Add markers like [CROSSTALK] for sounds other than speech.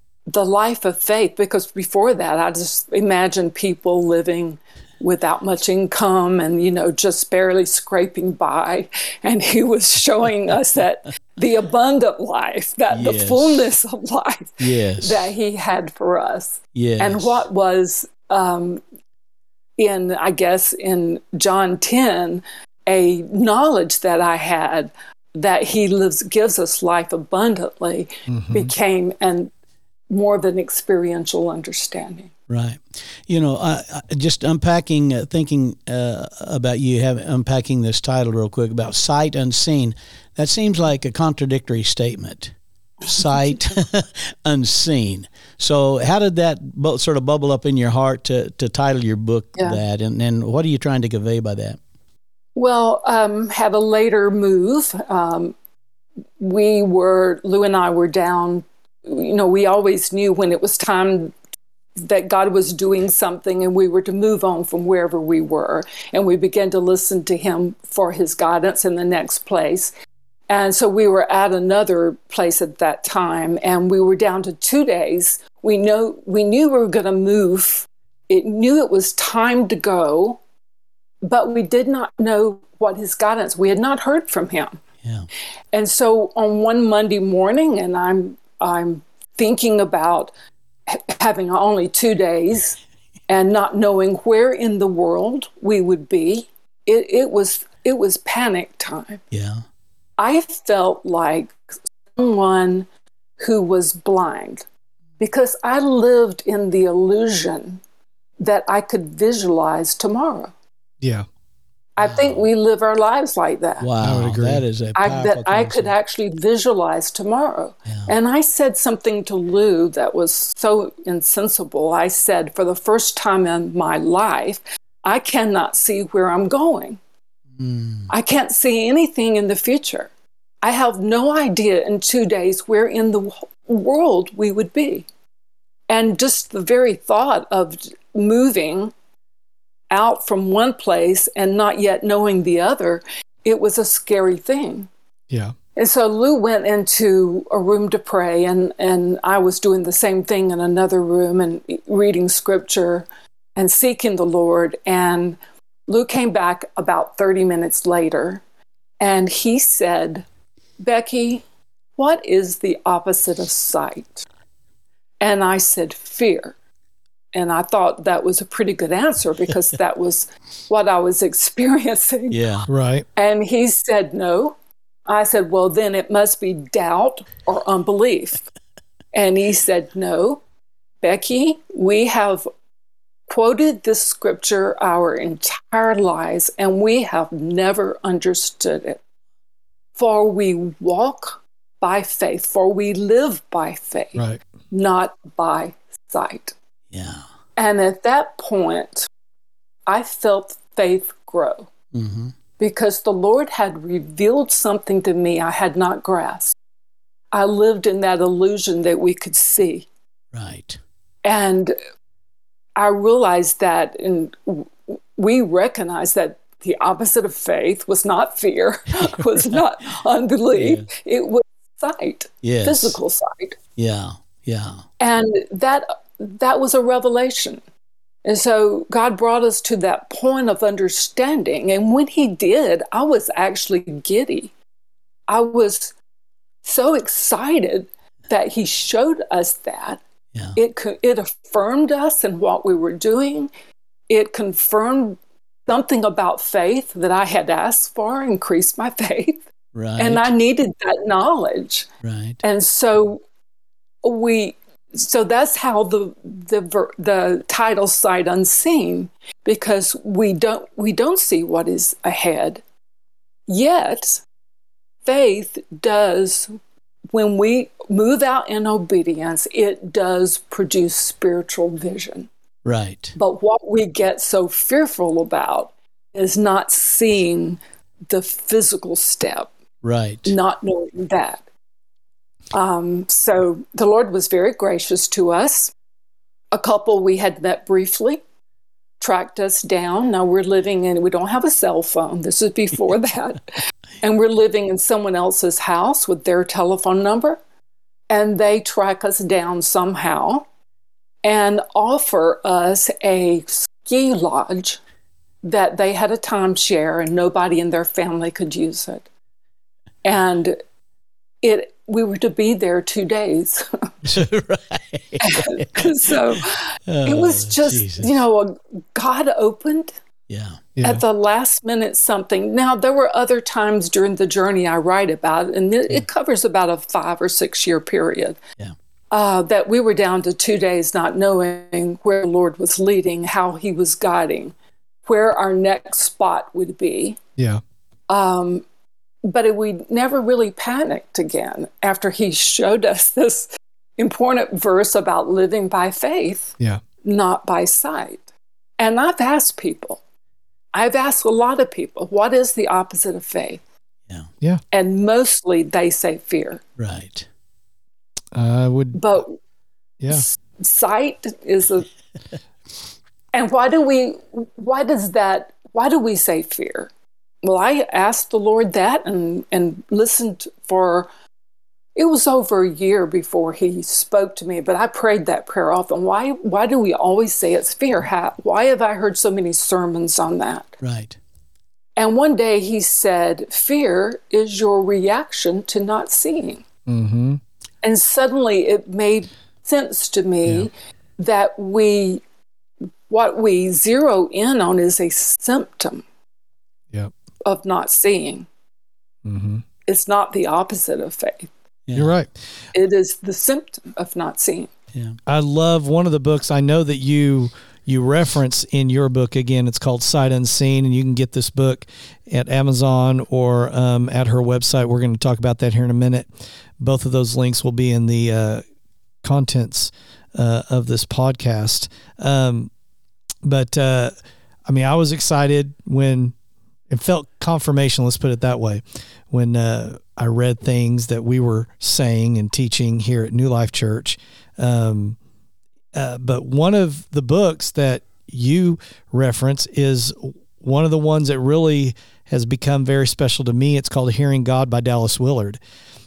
the life of faith, because before that, I just imagined people living without much income and, you know, just barely scraping by. And he was showing us that [LAUGHS] the abundant life, that Yes. the fullness of life Yes. that he had for us. yes. And what was um, in, I guess, in John 10, a knowledge that I had that he lives, gives us life abundantly Mm-hmm. became and more than experiential understanding. Right. You know, I, I, just unpacking, uh, thinking uh, about you, have, unpacking this title real quick about sight unseen. That seems like a contradictory statement. Sight [LAUGHS] unseen. So, how did that bu- sort of bubble up in your heart to, to title your book Yeah. that? And, and what are you trying to convey by that? Well, um, had a later move. Um, we were, Lou and I were down, you know, we always knew when it was time that God was doing something and we were to move on from wherever we were. And we began to listen to Him for His guidance in the next place. And so we were at another place at that time and we were down to two days. We know we knew we were going to move. It knew it was time to go but we did not know what his guidance we had not heard from him Yeah. and so on one monday morning and i'm i'm thinking about ha- having only two days [LAUGHS] and not knowing where in the world we would be it, it was it was panic time Yeah. I felt like someone who was blind because I lived in the illusion that I could visualize tomorrow. Yeah. I think we live our lives like that. Wow. would agree. That is a I, powerful that I could actually visualize tomorrow. Yeah. And I said something to Lou that was so insensible. I said, for the first time in my life, I cannot see where I'm going. Mm. I can't see anything in the future. I have no idea in two days where in the world we would be. And just the very thought of moving out from one place and not yet knowing the other, it was a scary thing. Yeah. And so Lou went into a room to pray, and, and I was doing the same thing in another room and reading scripture and seeking the Lord. And Lou came back about 30 minutes later, and he said, Becky, what is the opposite of sight? And I said, fear. And I thought that was a pretty good answer because [LAUGHS] that was what I was [LAUGHS] experiencing. Yeah. Right. And he said, No. I said, Well, then it must be doubt or unbelief. [LAUGHS] And he said, No. Becky, we have quoted this scripture our entire lives and we have never understood it. For we walk by faith, for we live by faith, Right. not by sight. Yeah. And at that point, I felt faith grow Mm-hmm. because the Lord had revealed something to me I had not grasped. I lived in that illusion that we could see. Right. And I realized that, and we recognized that the opposite of faith was not fear, [LAUGHS] was [LAUGHS] not unbelief, it was sight, Yes. physical sight. Yeah. Yeah. And that that was a revelation. And so God brought us to that point of understanding. And when He did, I was actually giddy. I was so excited that He showed us that. Yeah. It, it affirmed us in what we were doing. It confirmed something about faith that I had asked for, increased my [LAUGHS] faith. Right. And I needed that knowledge. right. And so we so that's how the the the title sight unseen because we don't we don't see what is ahead. Yet faith does when we move out in obedience, it does produce spiritual vision. Right. But what we get so fearful about is not seeing the physical step, Right. not knowing that. Um, so the Lord was very gracious to us. A couple we had met briefly tracked us down. Now we're living in, we don't have a cell phone. This is before [LAUGHS] that. And we're living in someone else's house with their telephone number. And they track us down somehow and offer us a ski lodge that they had a timeshare and nobody in their family could use it. And it we were to be there two days. [LAUGHS] right. [LAUGHS] so it was Oh, just, Jesus. you know, God opened Yeah. Yeah. at the last minute something. Now, there were other times during the journey I write about, and it, it covers about a five or six year period. Yeah. Uh, that we were down to two days not knowing where the Lord was leading, how He was guiding, where our next spot would be. yeah. Um, but it, we never really panicked again after He showed us this important verse about living by faith Yeah. not by sight. And I've asked people, I've asked a lot of people, what is the opposite of faith? Yeah. Yeah. And mostly they say fear. Right. I would. But Yeah. sight is a. [LAUGHS] and why do we, why does that, why do we say fear? Well, I asked the Lord that and, and listened for, it was over a year before he spoke to me, but I prayed that prayer often. Why, why do we always say it's fear? How, why have I heard so many sermons on that? Right. And one day he said, Fear is your reaction to not seeing. Mm-hmm. And suddenly it made sense to me that we, what we zero in on is a symptom. Of not seeing. Mm-hmm. It's not the opposite of faith, Yeah. You're right. it is the symptom of not seeing. Yeah. I love one of the books I know that you you reference in your book again. It's called Sight Unseen, and you can get this book at Amazon or um, at her website. We're going to talk about that here in a minute. Both of those links will be in the uh, contents uh, of this podcast. Um, but uh, I mean, I was excited when it felt confirmation. Let's put it that way. When uh, I read things that we were saying and teaching here at New Life Church. Um, uh, but one of the books that you reference is one of the ones that really has become very special to me. It's called Hearing God by Dallas Willard.